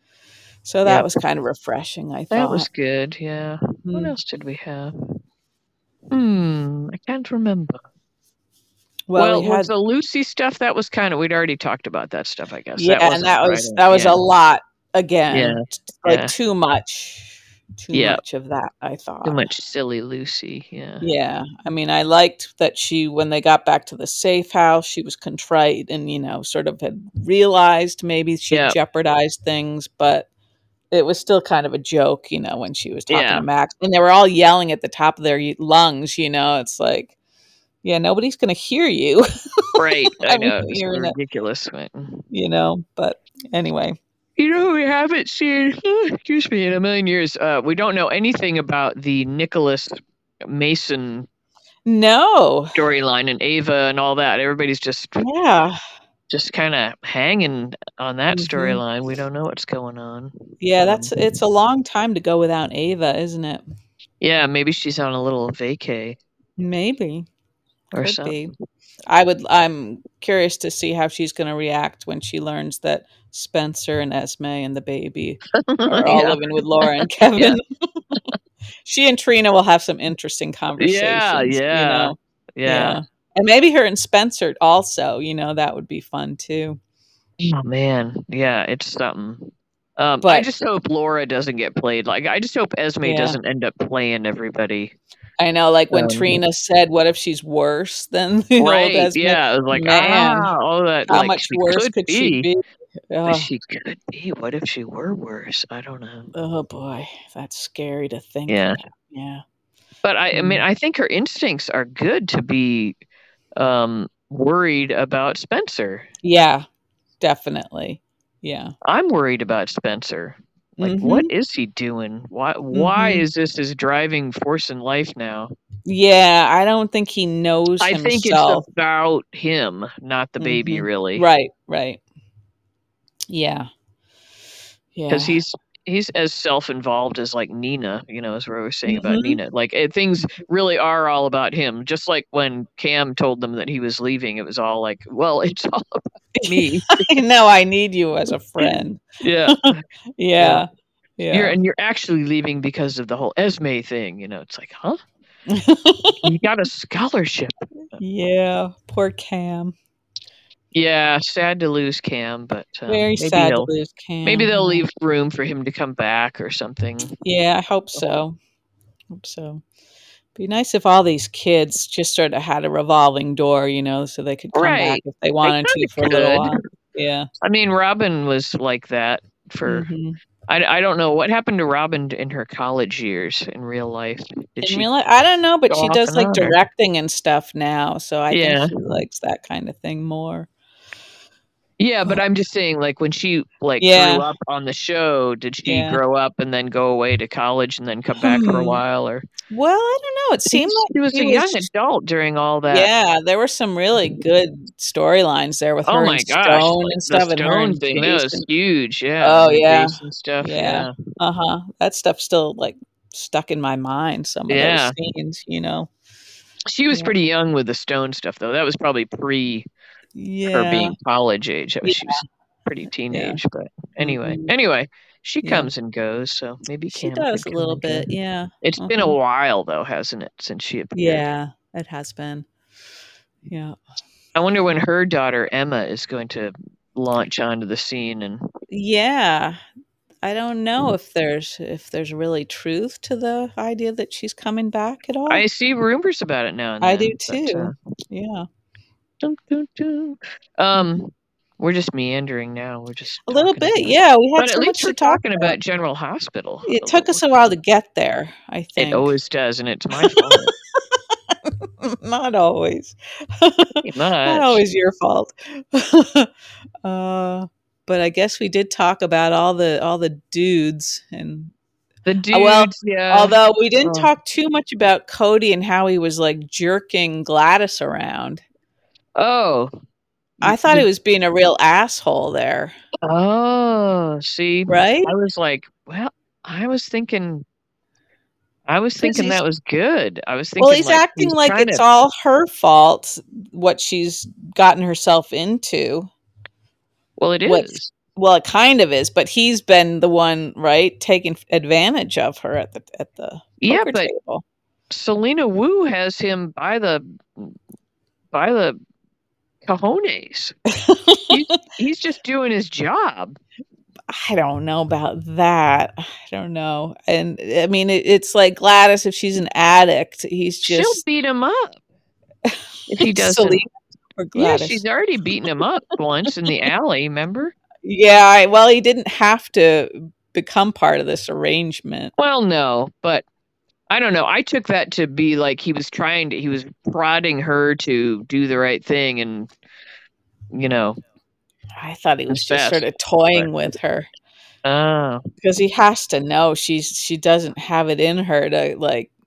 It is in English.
so that Yep. was kind of refreshing i thought That was good. Yeah. What Mm. else did we have? Hmm. I can't remember. well, Well, we with had the Lucy stuff, that was kind of we'd already talked about that stuff. I guess. yeah and wasn't that right was on- that was yeah. a lot again Yeah, t- like yeah. too much too Yeah. much of that i thought too much silly Lucy. Yeah. yeah i mean i liked that she when they got back to the safe house she was contrite and you know sort of had realized maybe she Yeah. jeopardized things but it was still kind of a joke you know when she was talking Yeah. to max and they were all yelling at the top of their y- lungs you know it's like yeah nobody's gonna hear you Right. I, I mean, know. It's you're in a- ridiculous. but- you know but anyway You know, we haven't seen, excuse me, in a million years. Uh, we don't know anything about the Nicholas Mason No. storyline and Ava and all that. Everybody's just Yeah. just kind of hanging on that Mhm. storyline. We don't know what's going on. Yeah, that's Um, it's a long time to go without Ava, isn't it? Yeah, maybe she's on a little vacay Maybe. or Could something. be. I would I'm curious to see how she's going to react when she learns that Spencer and Esme and the baby are all yeah. living with Laura and Kevin. she and Trina will have some interesting yeah, conversations, you yeah, know. yeah, And maybe her and Spencer also, you know, that would be fun too. Oh man, yeah, it's something. Um, I But just hope Laura doesn't get played. Like, I just hope Esme yeah, doesn't end up playing everybody. I know like when Um, Trina said, What if she's worse than the old right? Esme? Yeah, it was like Man, ah, all that. how Like much she worse could could she be. be? Oh, She could be. What if she were worse? I don't know. oh boy, that's scary to think Yeah, about. Yeah. but I, I mean, Mm. I think her instincts are good to be um, worried about Spencer. Yeah, definitely. Yeah. I'm worried about Spencer. Like, what Mm-hmm. is he doing? Why? Why Mm-hmm. is this his driving force in life now? Yeah, I don't think he knows I think it's himself. about him, not the baby, Mm-hmm. really, Right, right. Yeah. because Yeah. he's he's as self-involved as like Nina. You know, as we were saying about Mm-hmm. Nina. Like, it, things really are all about him. Just like when Cam told them that he was leaving, it was all like, well, it's all about me. I know I need you as a friend. yeah, yeah. yeah. You're Yeah. and you're actually leaving because of the whole Esme thing. You know, it's like, huh? You got a scholarship. yeah. Poor Cam. Yeah, sad to lose Cam, but um, Very maybe sad to he'll lose maybe Cam. they'll Yeah. leave room for him to come back or something. Yeah, I hope so. Hope so. Be nice if all these kids just sort of had a revolving door, you know, so they could come back Right. if they They wanted to kind for a of little could. while. Yeah. I mean, Robin was like that for Mm-hmm. I, I don't know what happened to Robin in her college years in real life. Did In she real life, I don't know, but go she off does and like on or? directing and stuff now, so I think Yeah. she likes that kind of thing more. Yeah, but But I'm just saying like when she like grew yeah, up on the show, did she yeah. grow up and then go away to college and then come back for a Hmm. while or Well, I don't know. It I think seemed like she was she a young was adult during all that. Yeah, there were some really good storylines there with Oh her and my gosh, Stone like and the stuff, and her Stone and thing, that was Jason. huge. Yeah, Oh and the yeah, Jason stuff. yeah, Yeah, uh huh. That stuff's still like stuck in my mind. Some of those yeah. scenes, you know. She was Yeah, pretty young with the Stone stuff, though. That was probably pre her yeah, being college age. That was yeah, she was pretty yeah. teenage, but anyway, hmm anyway, she Yeah, comes and goes, so maybe she Cam does could a come little and go. bit. Yeah, It's uh been a huh. while though, hasn't it, since she appeared? Yeah, it has been. Yeah. I wonder when her daughter Emma is going to launch onto the scene and Oh. Yeah, I don't Hmm. know if there's if there's really truth to the idea that she's coming back at all. I see rumors about it now and I do then, but uh too. Yeah. Dun, dun, dun. Mhm. Um, we're just meandering now. We're just A little talking bit. about, Yeah, we had but at so least much we're to talk talking about. about General Hospital. It a took little. us a while to get there, I It think. always does, and it's my fault. Not always. Pretty Not much. always your fault. uh, but I guess we did talk about all the all the dudes and The uh, well, dudes, yeah. although we didn't Oh, talk too much about Cody and how he was like jerking Gladys around. oh, I you, thought he you, was being a real asshole there, oh. See, right? I was like, well, I was thinking, I was Because thinking he's that was good. I was Well, thinking he's like acting he's like trying it's to. all her fault what she's gotten herself into. Well, it What is. well, it kind of is, but he's been the one, right, taking advantage of her at the at the Yeah, poker but table. Selena Wu has him by the by the cojones. He's he's just doing his job. I don't know about that. I don't know. And I mean, it, it's like Gladys if she's an addict, he's She'll just beat him up if Selena he doesn't. or Yeah, she's Gladys. already beaten him up once in the alley. Remember? Yeah, I, well, he didn't have to become part of this arrangement. Well, no, but I don't know. I took that to be like he was trying to. He was prodding her to do the right thing, and you know, I thought he was his just sort best. of But toying with her. Oh, because he has to know she's she doesn't have it in her to like